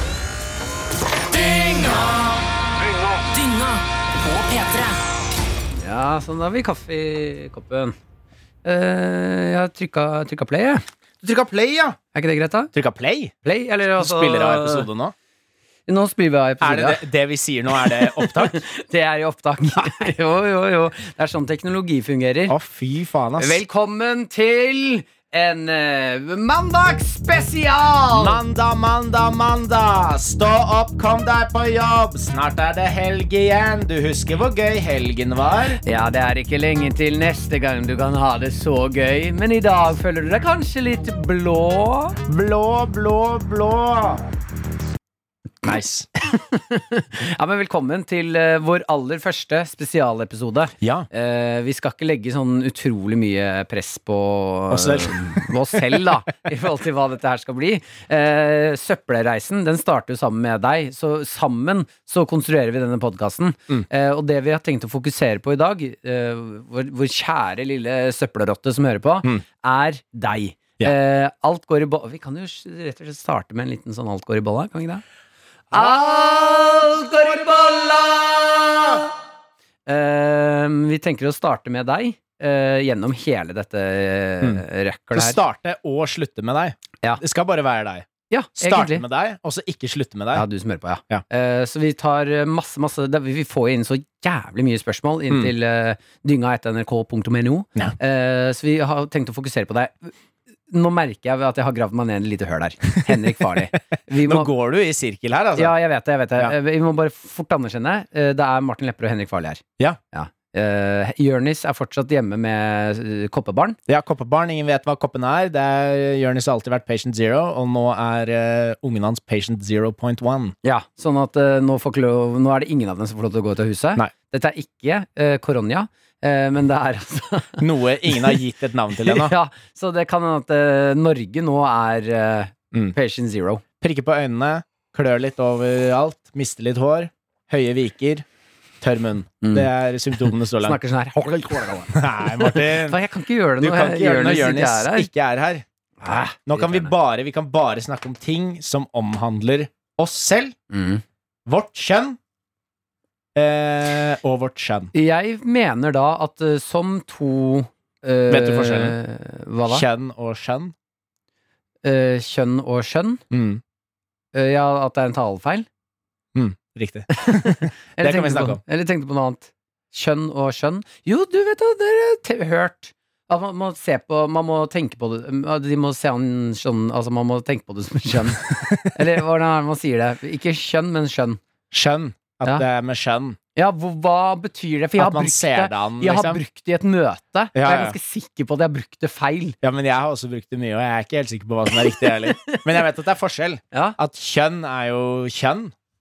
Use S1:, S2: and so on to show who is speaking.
S1: Dynga på P3.
S2: Ja, sånn da har vi kaffe i koppen. Eh, jeg har trykka, trykka play, jeg.
S3: Du trykka play, ja.
S2: Er ikke det greit, da?
S3: Trykka play?
S2: Play, eller altså
S3: Spiller av episode nå?
S2: Nå spiller vi av
S3: Er
S2: episode,
S3: det, det det vi sier nå, er det opptak?
S2: ja. Det er i opptak. jo, jo, jo. Det er sånn teknologi fungerer.
S3: Å, fy faen, ass.
S2: Velkommen til en eh, mandagsspesial!
S3: Mandag, mandag, mandag. Stå opp, kom deg på jobb. Snart er det helg igjen. Du husker hvor gøy helgen var?
S2: Ja, det er ikke lenge til neste gang du kan ha det så gøy, men i dag føler du deg kanskje litt blå?
S3: Blå, blå, blå. Nice.
S2: Ja, men velkommen til eh, vår aller første spesialepisode.
S3: Ja.
S2: Eh, vi skal ikke legge sånn utrolig mye press på
S3: Oss selv.
S2: eh, på oss selv, da, i forhold til hva dette her skal bli. Eh, søppelreisen den starter jo sammen med deg, så sammen så konstruerer vi denne podkasten.
S3: Mm.
S2: Eh, og det vi har tenkt å fokusere på i dag, eh, vår, vår kjære lille søppelrotte som hører på,
S3: Mm.
S2: er deg.
S3: Ja.
S2: Eh, alt går i bolla Vi kan jo s- rett og slett starte med en liten sånn alt går i bolla, kan vi ikke det? Alt går i bolla! Eh, vi tenker å starte med deg eh, gjennom hele dette mm.
S3: Så
S2: røkkelet her.
S3: starte og slutte med deg.
S2: Ja.
S3: Det skal bare være deg.
S2: Ja,
S3: Starte
S2: egentlig.
S3: med deg, og så ikke slutte med deg.
S2: Ja, du som hører på, ja.
S3: Ja.
S2: Eh, så vi tar eh, masse, masse det- Vi får inn så jævlig mye spørsmål inn
S3: Mm.
S2: til eh, dynga.nrk.no.
S3: Ja.
S2: Eh, så vi har tenkt å fokusere på deg. Nå merker jeg at jeg har gravd meg ned i et lite høl her. Henrik Farli. Vi
S3: Nå går du i sirkel her, altså.
S2: Ja, jeg vet det. jeg vet det
S3: Ja.
S2: Eh, Vi må bare fort anerkjenne. eh, Det er Martin Lepperød og Henrik Farli her.
S3: Ja.
S2: Eh, Jørnis er fortsatt hjemme med eh, koppebarn.
S3: Ja, koppebarn. Ingen vet hva koppen er. Det er Jonis har alltid vært patient zero, og nå er eh, ungen hans patient 0.1.
S2: Ja, sånn at eh, nå, får ikke lov, nå er det ingen av dem som får lov til å gå ut av huset.
S3: Nei.
S2: Dette er ikke eh, koronia, eh, men det er altså
S3: Noe ingen har gitt et navn til ennå.
S2: Ja, så det kan hende at eh, Norge nå er eh,
S3: Mm.
S2: patient zero.
S3: Prikke på øynene, klør litt overalt, mister litt hår, høye viker, tørr munn.
S2: Mm.
S3: Det er symptomene så langt.
S2: Snakker sånn her.
S3: Nei, Martin.
S2: Faen, Jeg kan ikke gjøre det
S3: Du
S2: når
S3: kan ikke gjøre det når
S2: Jonis ikke er
S3: Jonis
S2: her.
S3: ikke er her.
S2: Ah,
S3: Nå kan vi
S2: irriterende.
S3: bare, vi kan bare snakke om ting som omhandler oss selv,
S2: mm.
S3: vårt kjønn eh, og vårt kjønn.
S2: Jeg mener da at eh, som to eh,
S3: Vet du forskjellen?
S2: Hva da?
S3: Kjønn og skjønn.
S2: Eh, kjønn og skjønn?
S3: Mm.
S2: Eh, ja, at det er en talefeil?
S3: Riktig.
S2: Eller
S3: Det kan vi
S2: tenkte
S3: snakke
S2: på-
S3: om.
S2: Eller tenkte på noe annet. Kjønn og skjønn. Jo, du vet da, det har jeg te- hørt. At man må se på Man må tenke på det um, at De må se an skjønn Altså, man må tenke på det som skjønn. Eller hvordan er det man sier det? Ikke skjønn, men skjønn.
S3: Skjønn. At
S2: Ja.
S3: det er med skjønn.
S2: Ja, hva, hva betyr det? For jeg har
S3: At man
S2: brukt
S3: ser
S2: det.
S3: det an,
S2: Jeg har
S3: liksom.
S2: brukt det i et møte, og jeg
S3: Ja,
S2: er
S3: ja.
S2: ganske sikker på at jeg har brukt det feil.
S3: Ja, men jeg har også brukt det mye, og jeg er ikke helt sikker på hva som er riktig heller. Men jeg vet at det er forskjell.
S2: Ja,
S3: At kjønn er jo kjønn.